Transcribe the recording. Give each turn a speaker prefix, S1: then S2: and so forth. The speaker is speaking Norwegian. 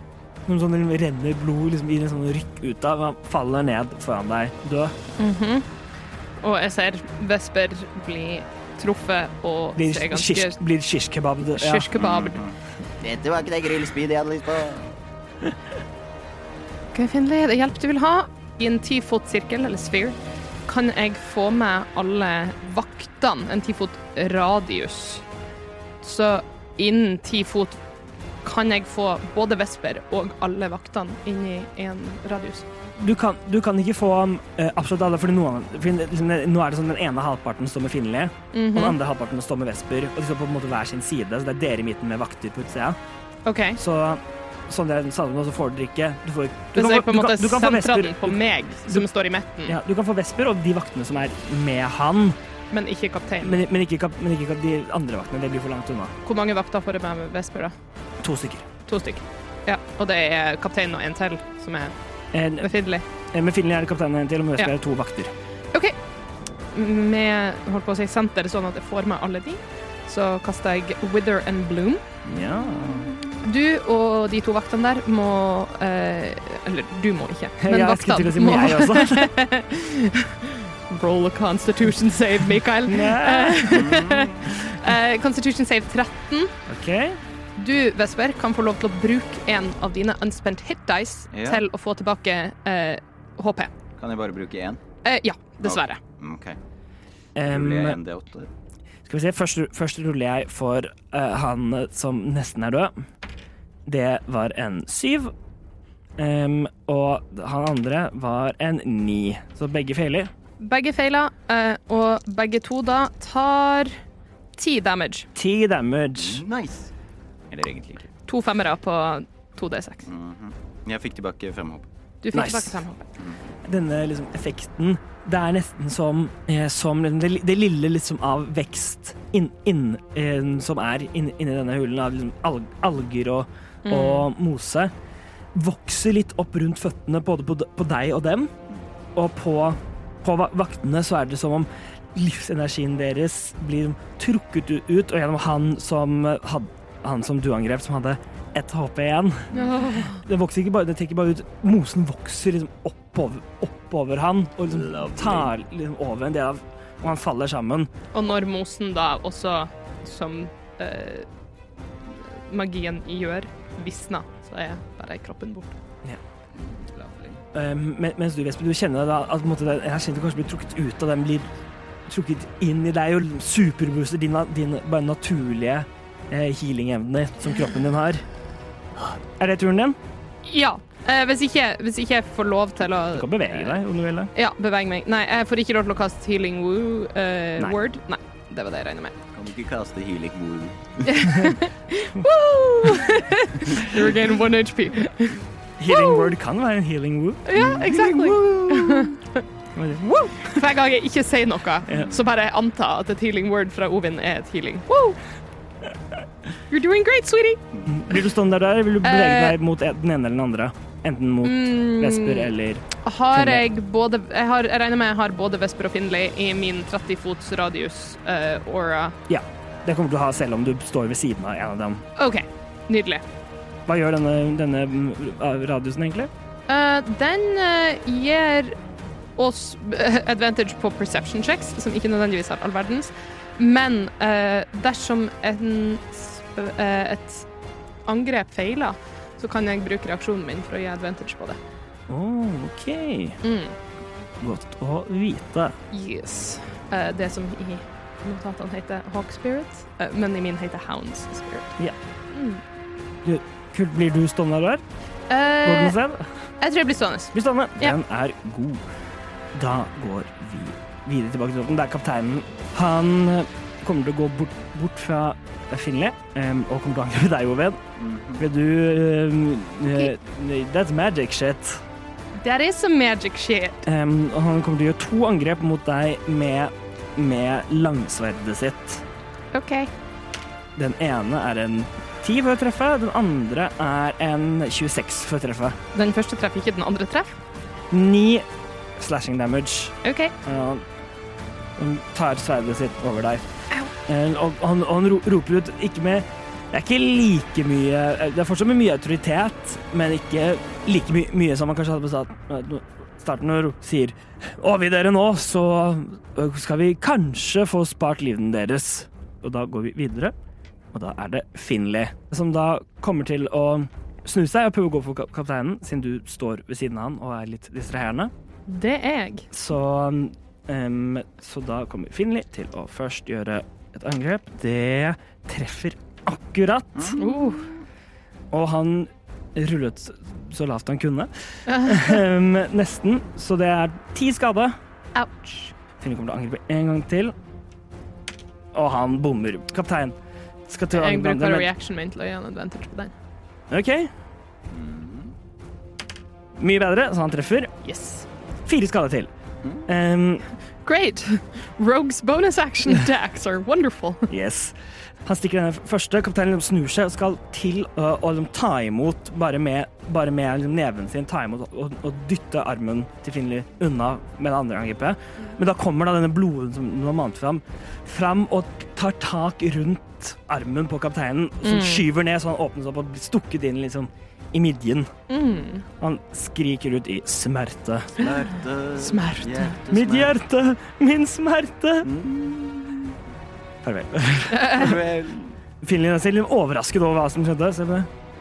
S1: Som sånn det renner blod liksom, i en sånn rykk ut av. Han faller ned foran deg, død.
S2: Og jeg Mm-hmm. ser Vesper bli truffet og
S1: Blir
S2: ser ganske
S1: shish- blir shish-kebab. det- Ja.
S2: kyrkebabd.
S3: Dette var ikke det grillspeedet jeg hadde lyst på.
S2: Ok, Finley, det hjelp du vil ha. I en tifotsirkel, eller sphere, kan jeg få med alle vaktene en tifot radius. Så innen ti fot kan jeg få både Vesper og alle vaktene inn i en radius.
S1: Du, kan, du kan ikke få eh, absolutt alle, fordi noen, fordi, liksom, det- nå er det sånn den ene halvparten står med Finley, og
S2: Mhm.
S1: den andre halvparten står med Vesper. Og de står på en måte hver sin side, så det er dere i midten med vakter på utsida.
S2: OK.
S1: Så sånn det er sammen, så får dere ikke Du, får, du,
S2: Så jeg på en
S1: du
S2: måte
S1: du kan få
S2: sentrer den
S1: Vesper-
S2: på meg, som står i midten,
S1: Ja, du kan få Vesper og de vaktene som er med han,
S2: men ikke kapteinen.
S1: men, men, ikke, kap- men ikke kap- de andre vaktene. Det blir for langt unna.
S2: Hvor mange vakter får jeg med Vesper, da?
S1: To stykker.
S2: To stykker. Ja, og det er kapteinen og en til, som er
S1: En,
S2: Finley.
S1: Eh, med Finley er det kapteinen en til, og med Vesper
S2: Ja.
S1: er det to vakter.
S2: med holdt på å si senter, sånn at jeg får med alle de, så kaster jeg Wither and Bloom.
S1: Ja.
S2: Du og de to vaktene der må eh, Eller, du må ikke, men
S1: jeg skulle til å
S2: vaktene
S1: si
S2: må
S1: men jeg også.
S2: Roll a constitution save, Mikael.
S1: Nei.
S2: Eh, constitution save 13.
S1: OK.
S2: Du, Vesper, kan få lov til å bruke en av dine unspent hit dice
S3: Ja.
S2: til å få tilbake eh, HP.
S3: Kan jeg bare bruke én?
S2: Eh, ja, dessverre.
S4: Mm,
S3: OK.
S1: Em,
S3: Ruller jeg 1D8?
S1: skal vi se. Først, først ruller jeg for eh, han som nesten er død. Det var en syv. Em, og han andre var en ni. Så begge feiler.
S2: Begge feiler, eh, og begge to da tar ti damage.
S1: Ti damage.
S3: Nice. Eller egentlig ikke.
S2: To femmere på 2D6.
S3: Jeg fikk tilbake fem hopp.
S2: Du fikk
S1: Nice.
S2: tilbake fem HP.
S1: Denne liksom, effekten Det er nesten som, eh, som det, det lille liksom av vekst inn, inn, eh, som er inn, inni denne hulen, av liksom alg, alger og, og mose, vokser litt opp rundt føttene både på, de- på deg og dem. Og på, på va- vaktene så er det som om livsenergien deres blir trukket u- ut, og gjennom han som, eh, had, han som du angrep, som hadde ett HP igjen. Det vokser ikke bare, det trekker bare ut Mosen vokser liksom oppover, oppover han og liksom
S3: Lovely.
S1: tar liksom over en del av Og han faller sammen.
S2: Og når mosen da også, som eh, magien gjør, visner, så er bare kroppen borte.
S1: Eh, men- mens du, Vesper, du kjenner da at på en måte, den energien kanskje blir trukket ut, og den blir trukket inn i deg og liksom superbooster din, din bare naturlige eh, healing-evne som kroppen din har. Er det turen din?
S2: Ja. eh, hvis, ikke, hvis ikke jeg får lov til å eh,
S1: Du kan bevege deg om du vil. det.
S2: Ja, bevege meg. Nei, jeg får ikke lov til å kaste healing woo eh,
S1: Nei.
S2: word. Nei, det var det jeg regna med.
S3: Kan du ikke kaste healing woo?
S2: You regain one HP.
S1: Healing word kan være en healing woo.
S2: Ja, exactly.
S1: Hva er det?
S2: Hver gang jeg ikke sier noe,
S1: Ja.
S2: så bare jeg antar at et healing word fra Ovin er et healing. Woo! You're doing great, sweetie.
S1: Blir du stående der, eller vil du bevege
S2: Eh.
S1: deg mot en- den ene eller den andre? Enten mot Vesper eller
S2: Mm, Har
S1: Finlay.
S2: jeg både jeg, har, jeg regner med jeg har både Vesper og Finlay i min 30 fots radius eh, aura.
S1: Ja. Det kommer du til å ha selv om du står ved siden av en av dem.
S2: OK, nydelig.
S1: Hva gjør denne, denne mm, radiusen, egentlig?
S2: Eh, den eh, gir oss eh, advantage på perception checks, som ikke nødvendigvis har all verdens. Men eh, dersom en, sp- eh, et angrep feiler, så kan jeg bruke reaksjonen min for å gi advantage på det.
S1: Åh, Oh, OK.
S2: Mm.
S1: Godt å vite.
S2: Yes. Eh, det som i notatene heter Hawk Spirit, eh, men i min heter Hounds Spirit.
S1: Ja.
S2: Mm.
S1: Kult. Blir du stående der? Går den
S2: Eh,
S1: et sted?
S2: jeg tror jeg blir stående.
S1: Blir stående.
S2: Ja.
S1: Den er god. Da går vi videre tilbake til båten. Det er kapteinen. Han eh, kommer til å gå bort, bort fra Finley em, og kommer til å angripe deg, Oven.
S4: Mhm.
S1: Vil du em, eh, That's magic shit.
S2: That is some magic shit.
S1: Em, og han kommer til å gjøre to angrep mot deg med, med langsverdet sitt.
S2: OK.
S1: Den ene er en 10 for å treffe, den andre er en 26 for å treffe.
S2: Den første treffer ikke den andre treff.
S1: 9 slashing damage.
S2: OK.
S1: Ja, Han tar sverdet sitt over deg. Eh, Og han, og han ro- roper ut ikke med Det er ikke like mye eh, Det er fortsatt med mye autoritet, men ikke like my, mye som man kanskje hadde på starten. Starten når hun sier Overgi dere nå, så eh, skal vi kanskje få spart livene deres. Og da går vi videre, og da er det Finley som da kommer til å snu seg og prøve å gå for kap- kapteinen, siden du står ved siden av han og er litt distraherende.
S2: Det er jeg.
S1: Så, um, så da kommer Finley til å først gjøre et angrep. Det treffer akkurat,
S2: Uh,
S1: og han rullet så lavt han kunne. Um, nesten, så det er ti skade.
S2: ouch.
S1: Finley kommer til å angripe en gang til, og han bommer. Kaptein skal til å
S2: Jeg
S1: angripe andre,
S2: bruker
S1: men-
S2: reaction min til å gi en advantage på den.
S1: OK. Mye bedre, så han treffer.
S2: Yes.
S1: Fire skade til. Um,
S2: Great. Rogues bonus action attacks are wonderful.
S1: Yes. Han stikker den første. Kapteinen liksom snur seg og skal til å, å liksom ta imot, bare med, bare med liksom neven sin, ta imot og, og dytte armen til Finley unna med det andre angrepet. Men da kommer da denne blodhunden som hun har mant fram, fram og tar tak rundt armen på kapteinen, som skyver ned så han åpnes opp og blir stukket inn liksom i midjen. Han skriker ut i smerte.
S3: Smerte.
S2: Smerte.
S3: Hjerte,
S1: Mitt
S3: smerte.
S1: hjerte, min smerte. Farvel.
S3: Farvel.
S1: Finley er selv litt overrasket over hva som skjedde. Så jeg bare,